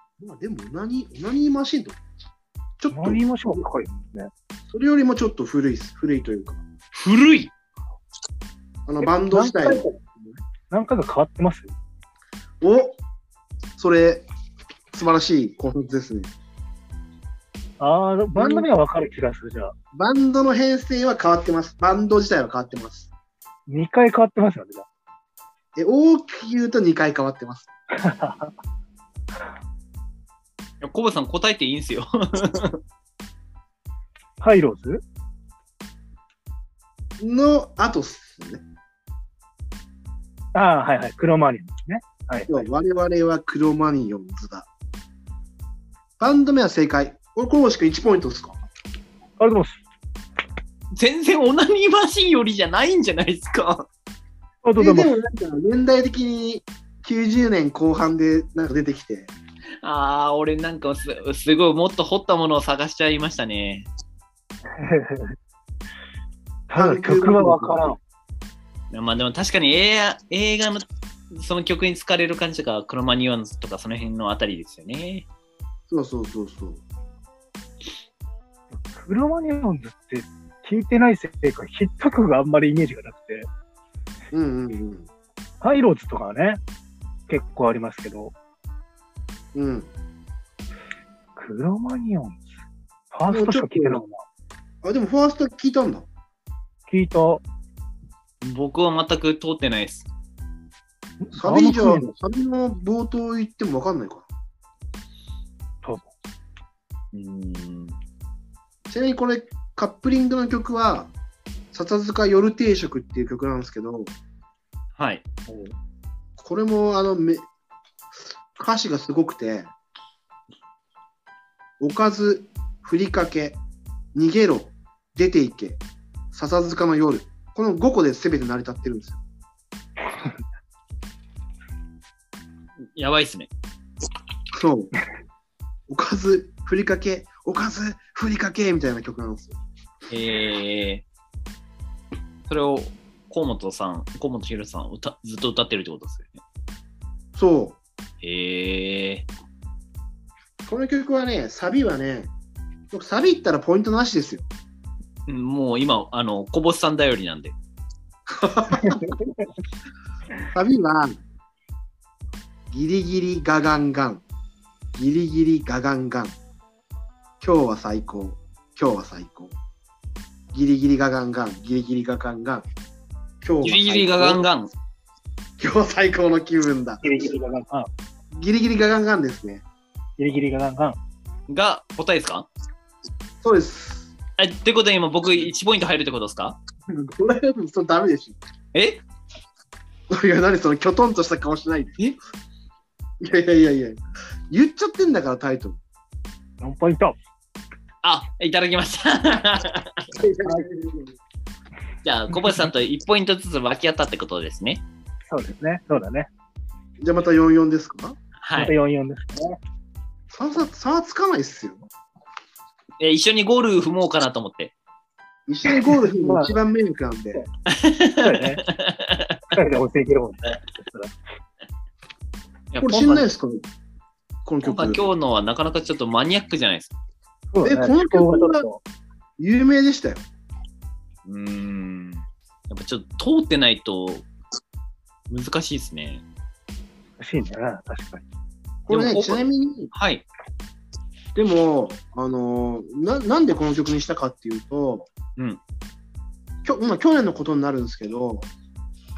まあ、でも、オナニー、オナニーマシンと、ちょっと、何もしも高いですね。それよりもちょっと古いです。古いというか、古いあの、バンド自体何回か何回か変わってますおそれ、素晴らしい考察ですね。ああ、バンド名は分かる気がする。じゃあ、バンドの編成は変わってます。バンド自体は変わってます。 2回変わってますよね、じゃあ。え大きく言うと2回変わってます。いやコブさん答えていいんすよ。 ハイローズの後っすね。ああ、はいはい。クロマニオンですね。はい。要は我々はクロマニオンズだ。バンド名は正解。これ、これもしく1ポイントですかあれでも、全然オナニーマシンよりじゃないんじゃないですか。あとえででもも、なんか年代的に90年後半でなんか出てきて、ああ、俺なんかすすごいもっと掘ったものを探しちゃいましたね。 ただ曲は分からん。まあでも確かに映画映画のその曲に疲れる感じとか、クロマニオンズとかその辺のあたりですよね。そうそうそうそう。クロマニオンズって聞いてないせいか、ヒット曲があんまりイメージがなくて、うんうんハイローズとかはね、結構ありますけど、うん。うん。クロマニオンズ、ファーストしか聞いてないもんな。あ、でもファースト聞いたんだ。聞いた。僕は全く通ってないです。サビじゃ、あのサビの冒頭言っても分かんないかうーん。ら。ちなみにこれ、カップリングの曲は、笹塚夜定食っていう曲なんですけど、はい。これもあのめ歌詞がすごくて、おかず、ふりかけ、逃げろ、出ていけ、笹塚の夜、この5個で全て成り立ってるんですよ。やばいっすね。そう。 おかず、ふりかけ、おかず、ふりかけみたいな曲なんですよ。えー、それを河本さん、河本ひろさん歌、ずっと歌ってるってことですよね。そえう。この曲はね、サビはね、僕サビ行ったらポイントなしですよ。ー、もう今、あの、こぼすさん頼りなんで。サビは、ギリギリガガンガン、ギリギリガガンガン、今日は最高、今日は最高。ギリギリガガンガン、ギリギリガガンガン、今日は最高。ギリギリがガンン。ガン。今日は最高の気分だ。ギリギリがガンガン。ギリギリガガンガンですね。ギリギリがガンガン。が答えですかそうです。え、ってことで今僕1ポイント入るってことですかこれ、それダメでしえょ。いや、何その、きょとんとした顔しないで。えいやいやいやいや、言っちゃってんだから、タイトル。 4ポイント。あ、いただきました。じゃあ、小林さんと1ポイントずつ分け合ったってことですね。そうですね。そうだね。じゃあまた44ですかはまたい。 44ですね。差差差はつかないっすよ。え一緒にゴール踏もうかなと思って。一緒にゴールフも一番迷惑なんで、そ うだね。2人で押していけるもんね。いやこれポン知んさんないですかねこのポン曲さん。今日のはなかなかちょっとマニアックじゃないですか。そうだね。えこの曲は思考がちょっ有名でしたよ。うーん。やっぱちょっと通ってないと難しいですね。と欲しいんだな、確かに。これでもね、ちなみに、はい。でも、あのーな、なんでこの曲にしたかっていうと、うんきょまあ、去年のことになるんですけど、